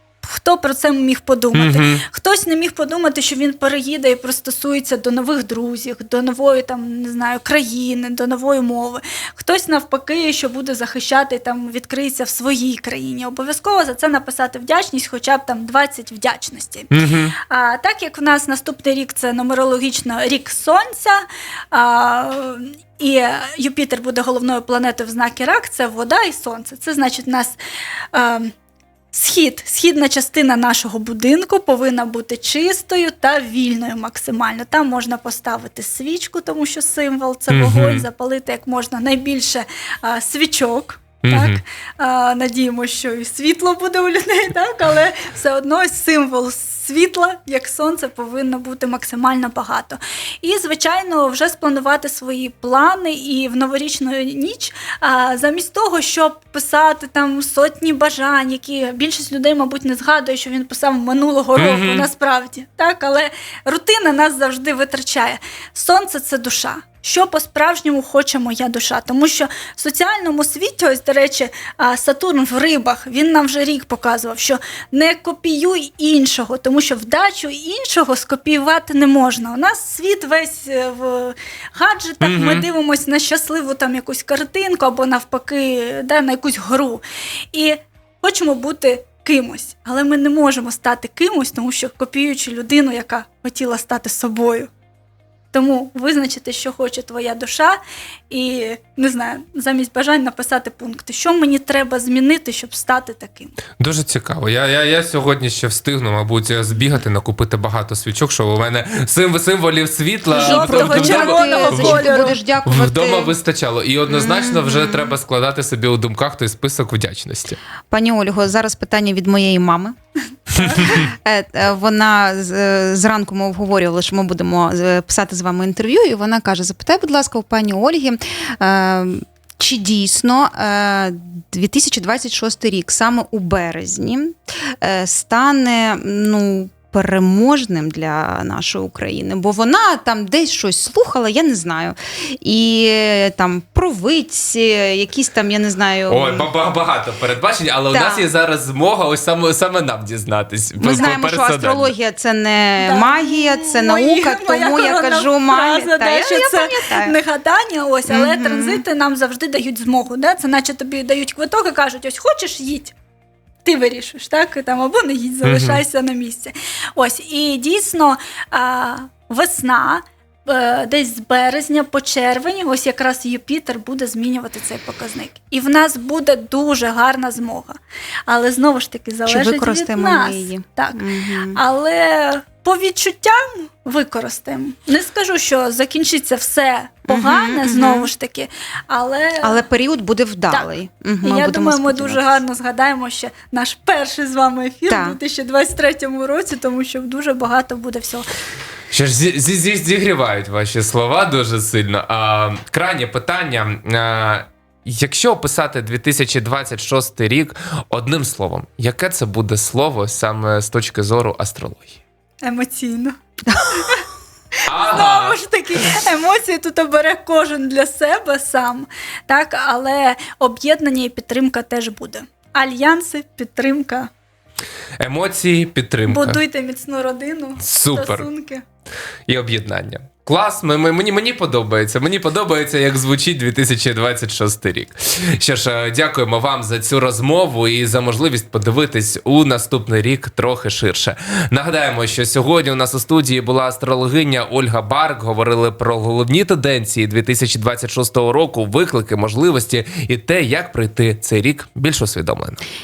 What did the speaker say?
Хто про це міг подумати? Мгм. Хтось не міг подумати, що він переїде і пристосується до нових друзів, до нової там не знаю країни, до нової мови. Хтось навпаки, що буде захищати там, відкриється в своїй країні. Обов'язково за це написати вдячність, хоча б там 20 вдячностей. Мгм. А так як в нас наступний рік це нумерологічно рік сонця. А, і Юпітер буде головною планетою в знакі рак, це вода і сонце. Це значить, у нас е, схід, східна частина нашого будинку повинна бути чистою та вільною максимально. Там можна поставити свічку, тому що символ це вогонь, вогонь, запалити як можна найбільше а, свічок. Так, Мгм. а, надіємося, що і світло буде у людей, так, але все одно символ світла, як сонце, повинно бути максимально багато. І, звичайно, вже спланувати свої плани і в новорічну ніч, а, замість того, щоб писати там сотні бажань, які більшість людей, мабуть, не згадує, що він писав минулого року, Мгм. насправді. Так, але рутина нас завжди витрачає. Сонце це душа. Що по-справжньому хоче моя душа? Тому що в соціальному світі, ось, до речі, Сатурн в рибах, він нам вже рік показував, що не копіюй іншого, тому що вдачу іншого скопіювати не можна. У нас світ весь е, в гаджетах, ми дивимося на щасливу там якусь картинку або навпаки, да, на якусь гру. І хочемо бути кимось, але ми не можемо стати кимось, тому що копіюючи людину, яка хотіла стати собою. Тому визначити, що хоче твоя душа, і не знаю, замість бажань написати пункти, що мені треба змінити, щоб стати таким. Дуже цікаво. Я, я, я сьогодні ще встигну, мабуть, збігати, накупити багато свічок, щоб у мене сим, символів світла Жовтого, вдома- червоного що кольору. будеш дякувати. Вдома вистачало. І однозначно вже Мгм. треба складати собі у думках той список вдячності. Пані Ольго, зараз питання від моєї мами. Е, е, Вона е, зранку ми обговорювали, що ми будемо писати з вами інтерв'ю, і вона каже: запитай, будь ласка, у пані Ольги. Чи дійсно е, 2026 рік, саме у березні, стане ну переможним для нашої України? Бо вона там десь щось слухала, я не знаю. І там провидці, якісь там, я не знаю. Ой, ба- ба- багато передбачень, але у нас є зараз змога ось саме, саме нам дізнатись. Ми знаємо, що астрологія це не Да. магія, це Мої- наука, моя тому я кажу фраза, Та, я, що я це пам'ятаю. Не гадання, ось, але Мгм. транзити нам завжди дають змогу. Да? Це наче тобі дають квиток і кажуть: ось хочеш їдь. Ти вирішиш, так? Там, або не їдь, залишайся на місці. Ось, і дійсно а, весна, е, десь з березня по червень, ось якраз Юпітер буде змінювати цей показник. І в нас буде дуже гарна змога. Але знову ж таки залежить від нас. її? Так. Угу. Але по відчуттям використаємо. Не скажу, що закінчиться все погане, Мгм, знову мгм. ж таки. Але, Але період буде вдалий. І ми я думаю, ми дуже гарно згадаємо ще наш перший з вами ефір Так. у 2023 році, тому що дуже багато буде всього. Що ж зі, зі, зі- зігрівають ваші слова дуже сильно. А, крайнє питання. А, якщо описати 2026 рік одним словом, яке це буде слово саме з точки зору астрології? Емоційно. Знову ж таки, емоції тут обере кожен для себе сам. Так, але об'єднання і підтримка теж буде. Альянси, підтримка. Емоції, підтримка Будуйте міцну родину, Супер. стосунки. і об'єднання. Клас, ми, ми- мені, мені подобається. Мені подобається, як звучить 2026 рік. Що ж, е, дякуємо вам за цю розмову і за можливість подивитись у наступний рік трохи ширше. Нагадаємо, що сьогодні у нас у студії була астрологиня Ольга Барк. Говорили про головні тенденції 2026 року, виклики, можливості і те, як пройти цей рік більш усвідомлено.